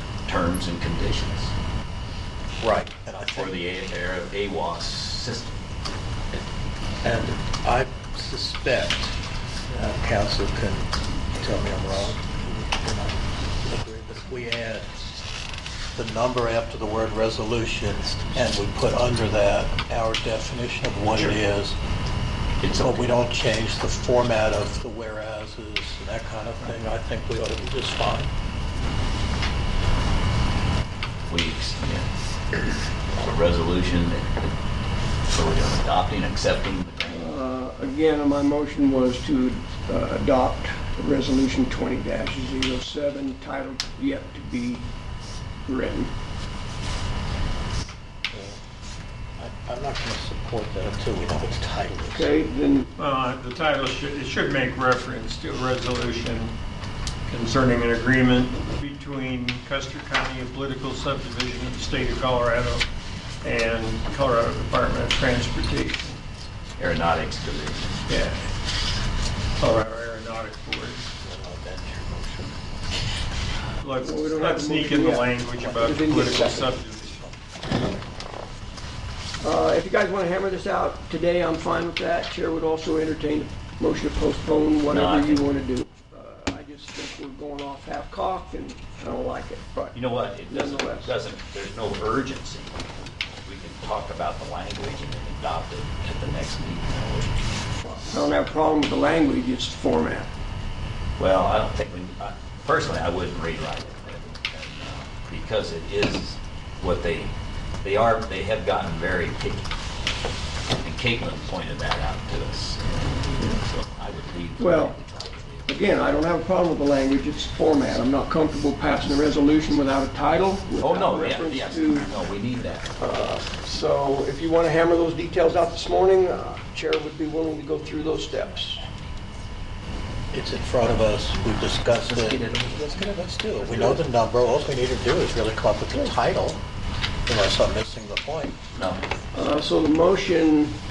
terms and conditions Right, and I for think, the A- air- AWAS system. and I suspect, uh, council can tell me I'm wrong, and I agree, but if we add the number after the word resolution, and we put under that our definition of what it is, It's but okay. we don't change the format of the whereases and that kind of thing, I think we ought to be just fine. We, yeah. A resolution, so we're adopting, accepting the grant. Uh, Again, my motion was to uh, adopt Resolution 20-07, titled yet to be written. I- I'm not going to support that until we know its title. Okay, then, Uh, The title should, it should make reference to a resolution concerning an agreement between Custer County, a political subdivision of the state of Colorado, and Colorado Department of Transportation, aeronautics division. yeah, Colorado Aeronautics Board. uh, That's your motion. Let's, Well, we don't have let's a sneak motion in the yet. language about It the didn't get political seconded. subdivision. uh, if you guys want to hammer this out today, I'm fine with that. Chair would also entertain a motion to postpone No, I whatever you think- want to do. Uh, I just think we're going off half-cocked, and I don't like it. But You know what, it doesn't, Nonetheless. doesn't, there's no urgency. We can talk about the language and then adopt it at the next meeting. I don't have a problem with the language, it's the format. Well, I don't think, we. I- personally, I wouldn't rewrite it. and, uh, Because it is what they, they are, they have gotten very picky. And Caitlin pointed that out to us. So I would leave. the Well- language out. Again, I don't have a problem with the language, it's the format. I'm not comfortable passing a resolution without a title, Oh, without no, yeah, reference yes, to no, we need that. So if you want to hammer those details out this morning, uh, Chair would be willing to go through those steps. It's in front of us, we've discussed Let's it. get it. Let's get it, let's do it. We know the number, all we need to do is really come up with the title, unless I'm missing the point. No, Uh, So the motion,